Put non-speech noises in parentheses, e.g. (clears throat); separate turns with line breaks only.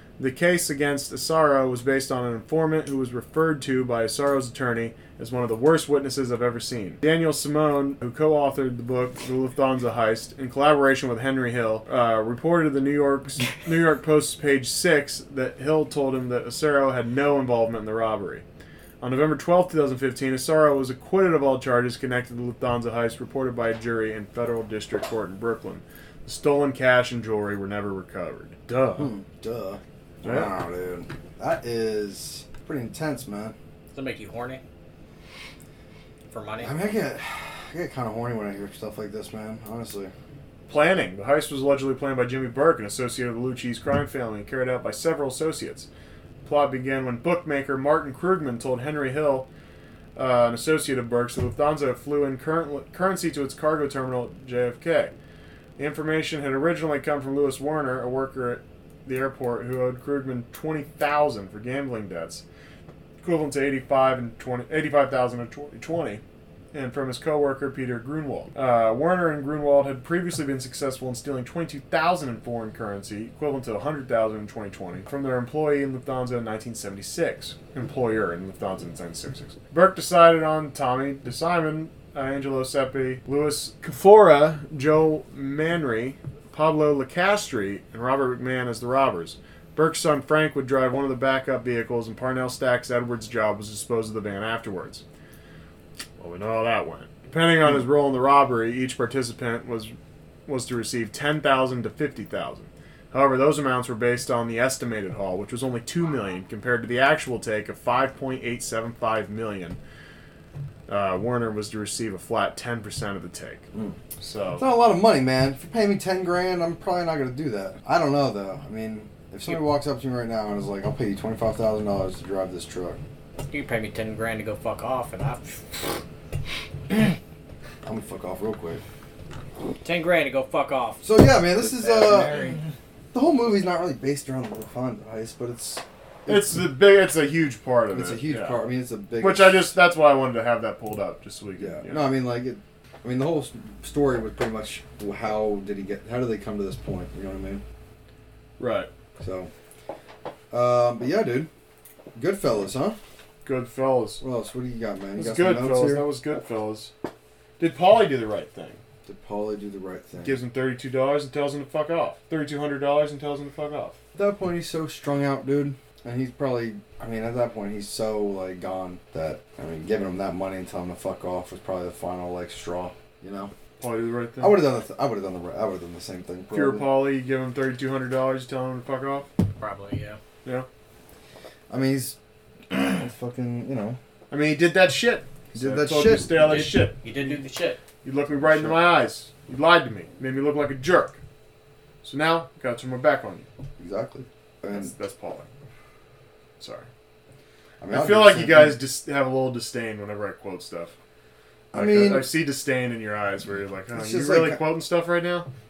The case against Asaro was based on an informant who was referred to by Asaro's attorney as one of the worst witnesses I've ever seen. Daniel Simone, who co authored the book The Lufthansa Heist in collaboration with Henry Hill, uh, reported to the New, York's, New York Post's page 6 that Hill told him that Asaro had no involvement in the robbery. On November 12, 2015, Asaro was acquitted of all charges connected to the Lufthansa heist reported by a jury in federal district court in Brooklyn. The stolen cash and jewelry were never recovered. Duh.
Hmm, duh.
Yeah.
Wow, dude. That is pretty intense, man.
Does that make you horny? For money?
I mean, I get, I get kind of horny when I hear stuff like this, man. Honestly.
Planning. The heist was allegedly planned by Jimmy Burke, an associate of the Lucchese crime family, and carried out by several associates. The plot began when bookmaker Martin Krugman told Henry Hill, uh, an associate of Burke's, that Lufthansa flew in current, currency to its cargo terminal at JFK. The information had originally come from Lewis Warner, a worker at the airport, who owed Krugman 20000 for gambling debts, equivalent to 85 and 20, 85000 and 20 and from his co-worker Peter Grunwald. Uh, Werner and Grunwald had previously been successful in stealing 22,000 in foreign currency, equivalent to 100,000 in 2020, from their employee in Lufthansa in 1976. Employer in Lufthansa in 1976. Burke decided on Tommy DeSimon, uh, Angelo Seppi, Louis Kafora, Joe Manry, Pablo Lacastri, and Robert McMahon as the robbers. Burke's son Frank would drive one of the backup vehicles, and Parnell Stacks Edwards' job was to dispose of the van afterwards. Well, we know how that went. Depending on his role in the robbery, each participant was was to receive ten thousand to fifty thousand. However, those amounts were based on the estimated haul, which was only two million compared to the actual take of five point eight seven five million. Uh, Warner was to receive a flat ten percent of the take.
Hmm. It's
So
not a lot of money, man. If you pay me ten grand, I'm probably not gonna do that. I don't know though. I mean, if somebody walks up to me right now and is like, "I'll pay you twenty five thousand dollars to drive this truck,"
You pay me ten grand to go fuck off, and I
I'm gonna fuck off real quick.
ten grand to go fuck off.
So yeah, man, this is uh
Mary.
the whole movie's not really based around the Lafonda heist, but it's
It's the big. It's a huge part of
it's
it.
a huge
yeah.
part. I mean, it's a big
Which I just. That's why I wanted to have that pulled up, just so we could.
yeah.
you
No,
know.
I mean like it. I mean the whole s- story was pretty much how did he get? How did they come to this point? You know what I mean?
Right.
So, um, but yeah, dude, Goodfellas, huh?
Good fellas.
What else? What do you got, man?
That
You got
was good,
some notes
fellas.
here?
That was good, fellas. Did Polly do the right thing?
Did Paulie do the right thing?
Gives him thirty-two dollars and tells him to fuck off. Thirty-two hundred dollars and tells him to fuck off.
At that point, he's so strung out, dude. And he's probably, I mean, at that point, he's so, like, gone that, I mean, giving him that money and telling him to fuck off was probably the final, like, straw, you know?
Polly do the right thing.
I would have done, the th- I would have done the, ri- I would have done the same thing.
If you're
probably.
Polly, you give him thirty-two hundred dollars, you tell him to fuck off.
Probably, yeah.
Yeah.
I mean, he's (clears throat) fucking, you know,
I mean, he did that shit.
he
I
did that
told you to
shit.
stay out of
You
that
did-
shit.
You did do the shit.
You looked me right into
Sure.
my eyes. You lied to me. Made me look like a jerk. So now, I gotta turn my back on you.
Exactly.
That's,
And,
that's Polly. Sorry.
I, mean,
I
I'd
feel
do the
like
same
you guys
thing.
dis- have a little disdain whenever I quote stuff.
I
Like,
mean,
I, see disdain in your eyes where you're like, oh,
It's
you
just
really
like-
quoting stuff right now?